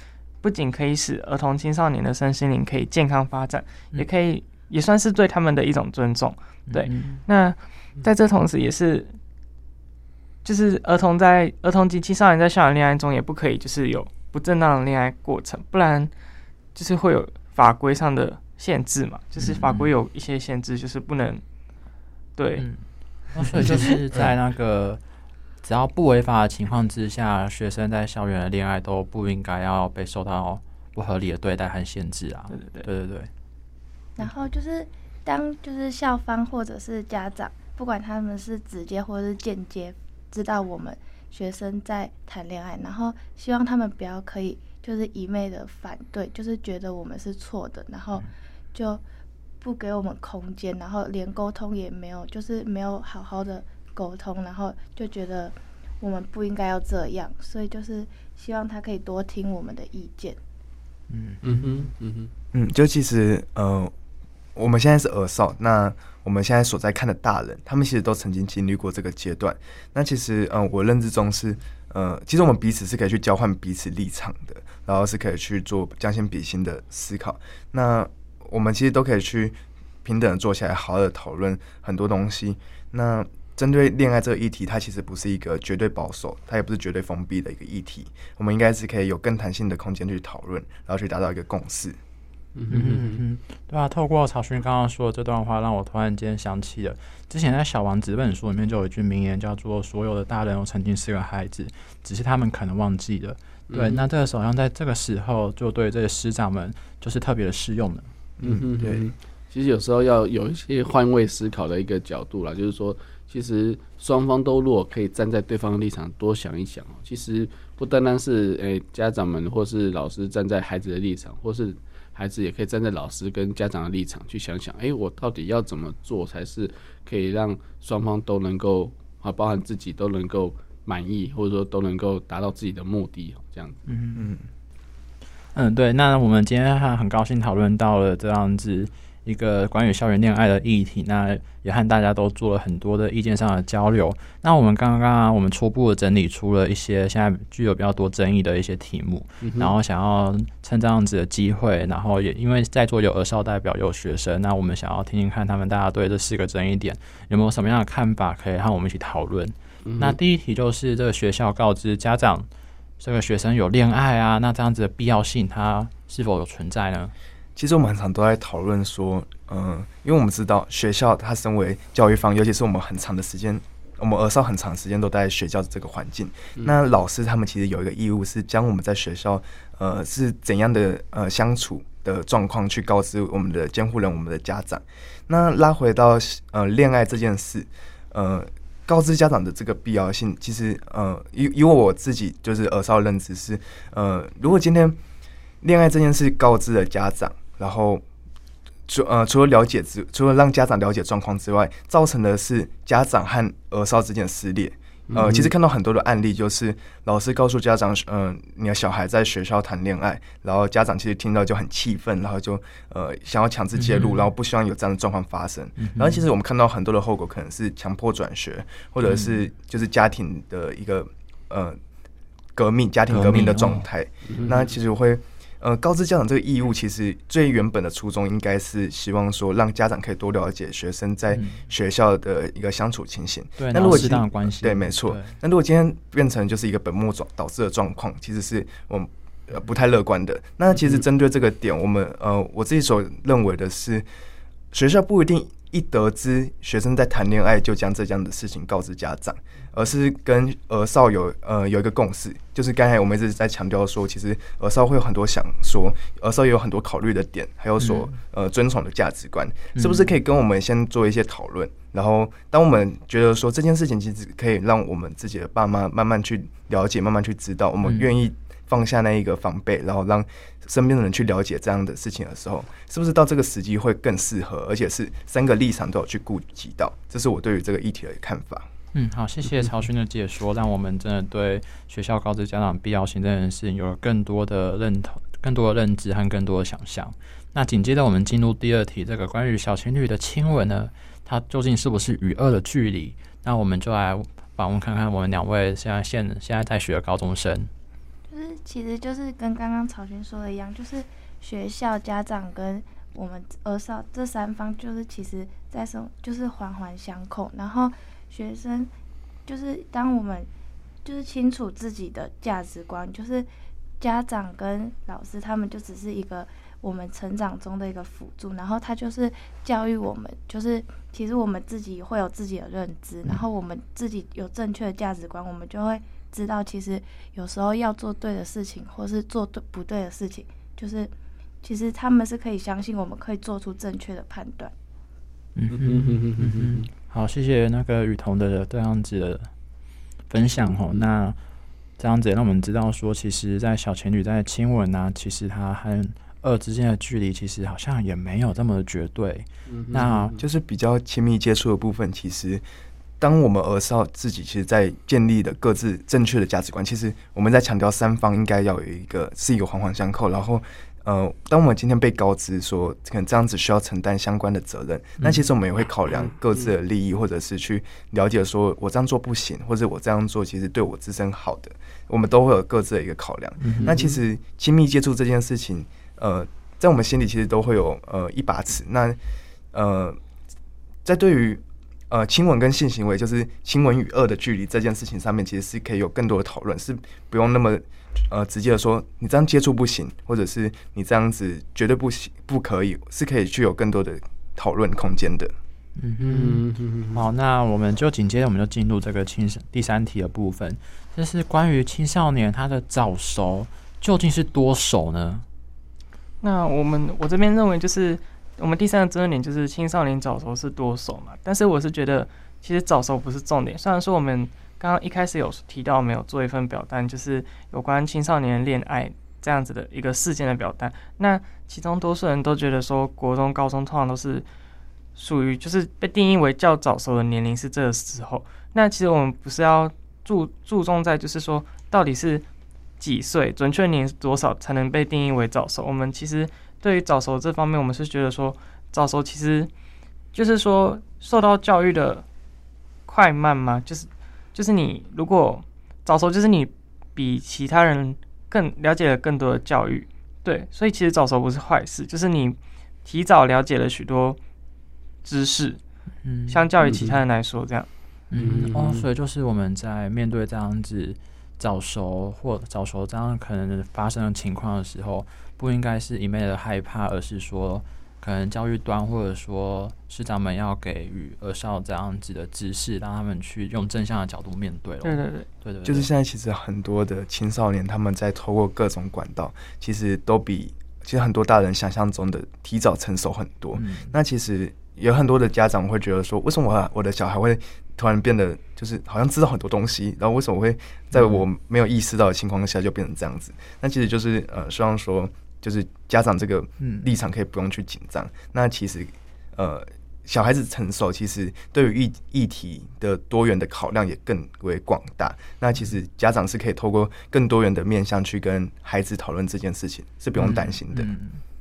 不仅可以使儿童青少年的身心灵可以健康发展，嗯、也可以也算是对他们的一种尊重。对，嗯、那在这同时也是，就是儿童在儿童及青少年在校园恋爱中也不可以就是有不正当的恋爱过程，不然就是会有法规上的限制嘛，就是法规有一些限制，就是不能对。嗯。所以就是在那个只要不违法的情况之下，学生在校园的恋爱都不应该要被受到不合理的对待和限制啊！对对对对对对。然后就是当就是校方或者是家长，不管他们是直接或者是间接知道我们学生在谈恋爱，然后希望他们不要可以就是一昧的反对，就是觉得我们是错的，然后就。不给我们空间，然后连沟通也没有，就是没有好好的沟通，然后就觉得我们不应该要这样，所以就是希望他可以多听我们的意见。嗯嗯哼嗯哼嗯，就其实呃，我们现在是儿少，那我们现在所在看的大人，他们其实都曾经经历过这个阶段。那其实嗯、呃，我认知中是呃，其实我们彼此是可以去交换彼此立场的，然后是可以去做将心比心的思考。那我们其实都可以去平等的坐下来，好好的讨论很多东西。那针对恋爱这个议题，它其实不是一个绝对保守，它也不是绝对封闭的一个议题。我们应该是可以有更弹性的空间去讨论，然后去达到一个共识。嗯哼嗯嗯，对啊。透过曹勋刚刚说的这段话，让我突然间想起了之前在《小王子》这本书里面就有一句名言，叫做“所有的大人都曾经是个孩子，只是他们可能忘记了。”对，嗯、那这个首相在这个时候，就对这些师长们就是特别的适用的。嗯哼，对，其实有时候要有一些换位思考的一个角度啦，就是说，其实双方都如果可以站在对方的立场多想一想哦，其实不单单是诶、家长们或是老师站在孩子的立场，或是孩子也可以站在老师跟家长的立场去想想，诶、我到底要怎么做才是可以让双方都能够啊，包含自己都能够满意，或者说都能够达到自己的目的，这样子。嗯嗯。嗯，对，那我们今天还很高兴讨论到了这样子一个关于校园恋爱的议题，那也和大家都做了很多的意见上的交流。那我们刚刚我们初步的整理出了一些现在具有比较多争议的一些题目，嗯、然后想要趁这样子的机会，然后也因为在座有儿少代表有学生，那我们想要听听看他们大家对这四个争议点有没有什么样的看法，可以和我们一起讨论。嗯、那第一题就是这个学校告知家长。这个学生有恋爱啊，那这样子的必要性，它是否有存在呢？其实我们很常都在讨论说，嗯、呃，因为我们知道学校它身为教育方，尤其是我们很长的时间，我们儿少很长时间都待在学校的这个环境，嗯、那老师他们其实有一个义务是将我们在学校，呃，是怎样的呃相处的状况去告知我们的监护人、我们的家长。那拉回到呃恋爱这件事，呃。告知家长的这个必要性，其实呃，以以我自己就是儿少认知是，呃，如果今天恋爱这件事告知了家长，然后除呃除了了解之，除了让家长了解状况之外，造成的是家长和儿少之间的撕裂。呃，其实看到很多的案例，就是老师告诉家长，嗯、呃，你的小孩在学校谈恋爱，然后家长其实听到就很气愤，然后就呃想要强制介入，然后不希望有这样的状况发生。然后其实我们看到很多的后果，可能是强迫转学，或者是就是家庭的一个呃革命，家庭革命的状态。那其实我会。呃，告知家长这个义务，其实最原本的初衷应该是希望说，让家长可以多了解学生在学校的一个相处情形。对，那如果适当的关系，对，没错。那如果今天变成就是一个本末状导致的状况，其实是我们呃不太乐观的。那其实针对这个点，我们呃我自己所认为的是，学校不一定一得知学生在谈恋爱就将这样的事情告知家长。而是跟儿少有呃有一个共识，就是刚才我们一直在强调说，其实儿少会有很多想说，儿少也有很多考虑的点，还有所呃遵从的价值观，是不是可以跟我们先做一些讨论？然后当我们觉得说这件事情其实可以让我们自己的爸妈慢慢去了解，慢慢去知道，我们愿意放下那一个防备，然后让身边的人去了解这样的事情的时候，是不是到这个时机会更适合？而且是三个立场都有去顾及到，这是我对于这个议题的看法。嗯，好，谢谢曹勋的解说，让我们真的对学校告知家长必要性这件事情有了更多的认同、更多的认知和更多的想象。那紧接着我们进入第二题，这个关于小情侣的亲吻呢，它究竟是不是与恶的距离？那我们就来访问看看我们两位现在现现在在学的高中生。就是其实就是跟刚刚曹勋说的一样，就是学校、家长跟我们儿少这三方，就是其实在生就是环环相扣。然后学生就是当我们就是清楚自己的价值观，就是家长跟老师他们就只是一个。我们成长中的一个辅助，然后他就是教育我们，就是其实我们自己会有自己的认知，然后我们自己有正确的价值观，我们就会知道，其实有时候要做对的事情，或是做对不对的事情，就是其实他们是可以相信，我们可以做出正确的判断。嗯哼哼哼哼哼，好，谢谢那个雨桐的这样子的分享哦。那这样子也让我们知道说，其实，在小情侣在亲吻呢，其实他和。二之间的距离其实好像也没有这么的绝对，嗯、那就是比较亲密接触的部分。其实，当我们儿少自己其实，在建立的各自正确的价值观，其实我们在强调三方应该要有一个是一个环环相扣。然后，呃，当我们今天被告知说可能这样子需要承担相关的责任，那、嗯、其实我们也会考量各自的利益，或者是去了解说我这样做不行，或者我这样做其实对我自身好的，我们都会有各自的一个考量。嗯、那其实亲密接触这件事情。呃，在我们心里其实都会有呃一把尺。那呃，在对于呃亲吻跟性行为，就是亲吻与恶的距离这件事情上面，其实是可以有更多的讨论，是不用那么呃直接的说你这样接触不行，或者是你这样子绝对不行不可以，是可以具有更多的讨论空间的。嗯哼，嗯，好，那我们就紧接着我们就进入这个青第三题的部分，这是关于青少年他的早熟究竟是多熟呢？那我们我这边认为就是我们第三个争论点就是青少年早熟是多熟嘛？但是我是觉得其实早熟不是重点。虽然说我们刚刚一开始有提到没有做一份表单，就是有关青少年恋爱这样子的一个事件的表单。那其中多数人都觉得说国中、高中通常都是属于就是被定义为较早熟的年龄是这个时候。那其实我们不是要注注重在就是说到底是。几岁准确年龄多少才能被定义为早熟？我们其实对于早熟这方面，我们是觉得说早熟其实就是说受到教育的快慢嘛，就是就是你如果早熟，就是你比其他人更了解了更多的教育，对，所以其实早熟不是坏事，就是你提早了解了许多知识，嗯，相较于其他人来说，这样，嗯，嗯哦，所以就是我们在面对这样子。早熟或早熟这样可能发生的情况的时候，不应该是一昧的害怕，而是说可能教育端或者说师长们要给予儿少这样子的知识，让他们去用正向的角度面对。对对对，对对，就是现在其实很多的青少年他们在透过各种管道，其实都比其实很多大人想象中的提早成熟很多。嗯、那其实有很多的家长会觉得说，为什么我我的小孩会？突然变得就是好像知道很多东西，然后为什么会在我没有意识到的情况下就变成这样子？那其实就是呃，希望说就是家长这个立场可以不用去紧张。那其实呃，小孩子成熟，其实对于议议题的多元的考量也更为广大。那其实家长是可以透过更多元的面向去跟孩子讨论这件事情，是不用担心的。嗯。